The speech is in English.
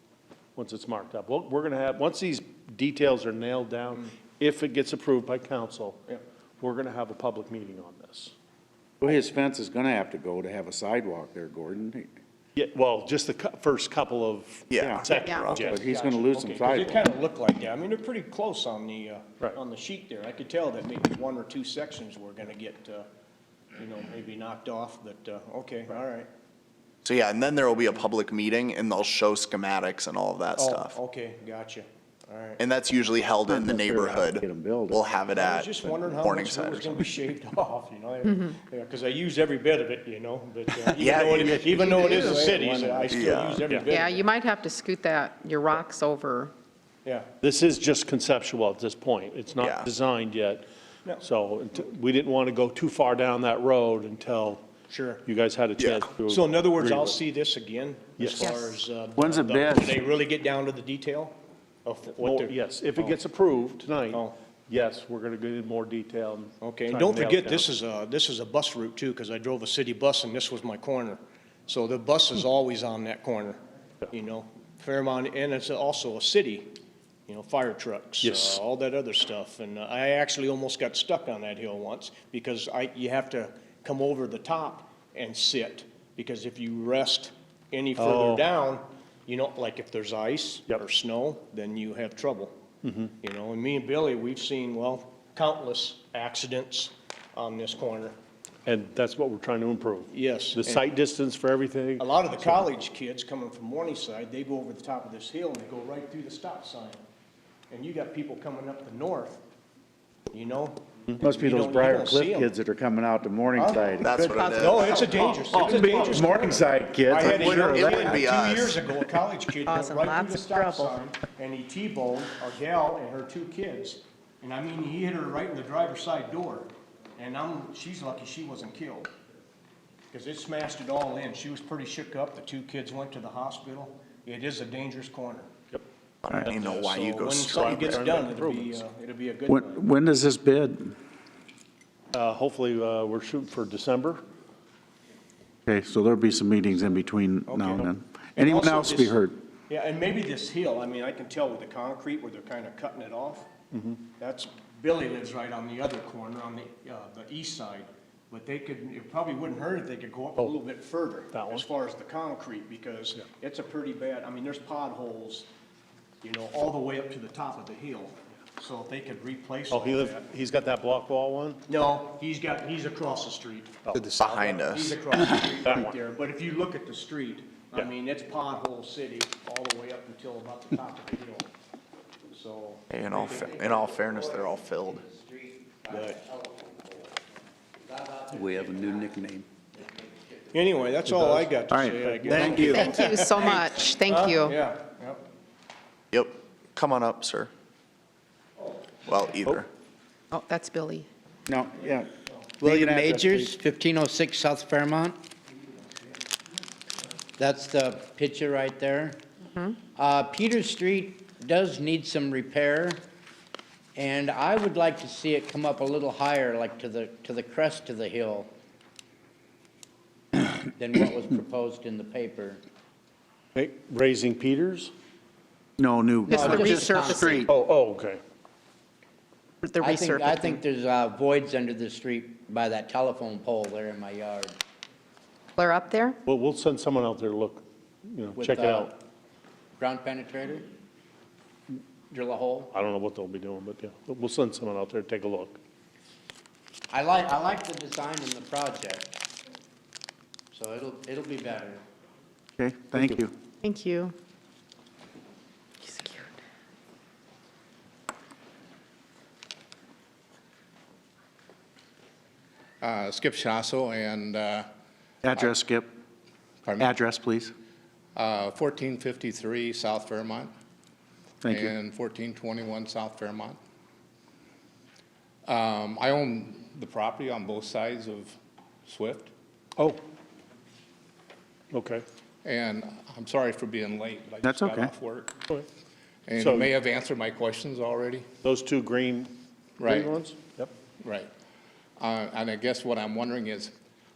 once it's marked up. Well, we're going to have, once these details are nailed Mm. down, if it gets approved by council, we're going to have a public meeting on this. Well, his fence is gonna have to go to have a sidewalk there, Gordon, Yeah, well, just the cou- first couple of yeah. seconds, but Jess. he's gonna lose some Okay, 'cause It sidewalk. kind of looked like that. I mean, they're pretty close on the, Right. uh, on the sheet there. I could tell that maybe one or two sections were going to get, uh, you know, maybe knocked off, but, uh, okay, all right. So yeah, and then there will be a public meeting and they'll show schematics and all of that stuff. Oh, okay, gotcha, all right. And that's usually held in the neighborhood. Get 'em built. We'll have it I was at just wondering how much of Morningside it or was going something. to be shaved off, you know? Mm-hmm. Because I use every bit of it, you know, but uh, even Yeah, though you- it- even though it is a city, so I Yeah. still use every bit Yeah, of it. you might have to scoot that, your rocks over. Yeah. This is just conceptual at this point. It's Yeah. not designed yet. No. So unt- we didn't want to go too far down that road until Sure. you guys had a chance to. So in other words, agree I'll with it. see this again as Yes. far Yes. as. uh, When's the bid? Do they really get down to the detail of what More- they're? Yes, if it gets approved tonight, Oh. yes, we're going to get in more detail. and Okay, try and to don't nail it forget, down. this is a, this is a bus route too, because I drove a city bus and this was my corner. So the bus is always on that corner, you know, Fairmont, and it's also a city, you know, fire trucks. uh, Yes. All that other stuff, and uh, I actually almost got stuck on that hill once, because I, you have to come over the top and sit, because if you rest any further Oh. down, you know, like if there's ice Yep. Mm-hmm. or snow, then you have trouble. You know, and me and Billy, we've seen, well, countless accidents on this corner. And that's what we're trying to improve. Yes, The and- sight distance for everything. A lot of the college kids coming from Morningside, they go over the top of this hill and they go right through the stop sign. And you got people coming up the north, you know? Must be You those don't- you Briar don't see Cliff 'em. kids that are coming out to Morningside. That's what it is. No, it's a dangerous, it's a dangerous. corner. Morningside kids, I had I'm a sure. young of It that. wouldn't kid, be us. two years ago, a college kid went Causing right lots through the of stop trouble. sign, and he T-boned a gal and her two kids. And I mean, he hit her right in the driver's side door, and I'm, she's lucky she wasn't killed. Because it smashed it all in, she was pretty shook up, the two kids went to the hospital. It is a dangerous corner. I don't even know why you So go when straight something gets there. done, it'll be, uh, it'll be a good When, one. when does this bid? Uh, Hopefully, uh, we're shooting for December. Okay, so there'll be some meetings in between now and then. Anyone also else be this- heard? Yeah, and maybe this hill, I mean, I can tell with the concrete where they're kind of cutting it off. Mm-hmm. That's, Billy lives right on the other corner, on the, uh, the east side. But they could, it probably wouldn't hurt if they could go up a little bit further Oh. That one? as far as the concrete, because it's a pretty bad, I mean, there's potholes, you know, all the way up to the top of the hill. So if they could replace Oh, all he lives, that. he's got that block wall one? No, he's got, he's across the street. Behind He's us. across the street That right one. there, but if you look at the street, I Yeah. mean, it's pothole city all the way up until about the top of the hill. So, In all, fa- in all fairness, they're all filled. We have a new nickname. anyway, that's all I got to All right, say, I guess. thank you. Thank you so much, thank you. Yeah, yep. Yep. Come on up, sir. Well, either. Oh, that's Billy. No, yeah. William Name and address, Majors, 1506 South Fairmont. That's the picture right there. Mm-hmm. Uh, Peter Street does need some repair, and I would like to see it come up a little higher, like to the, to the crest of the hill than what was proposed in the paper. Hey, Raising Peters? No, new. Just the No, just the resurfacing, street. Oh, oh, okay. the I think, I think resurfacing. there's uh, voids under the street by that telephone pole there in my yard. Clear up there? Well, we'll send someone out there to look, you know, with, check it uh, out. Ground penetrator? Drill a hole? I don't know what they'll be doing, but yeah, but we'll send someone out there, to take a look. I like, I like the design in the project. So it'll, it'll be better. Okay, thank you. Thank you. He's cute. Uh, Skip Shasso and uh, Address, Skip. pardon me, Address, please. uh, 1453 South Fairmont Thank you. and 1421 South Fairmont. Um, I own the property on both sides of Swift, Oh. Okay. and I'm sorry for being late. but That's I just okay. got off work, Okay. and So- you may have answered my questions already. Those two green, green Right. ones? Yep. Right. Uh, And I guess what I'm wondering is,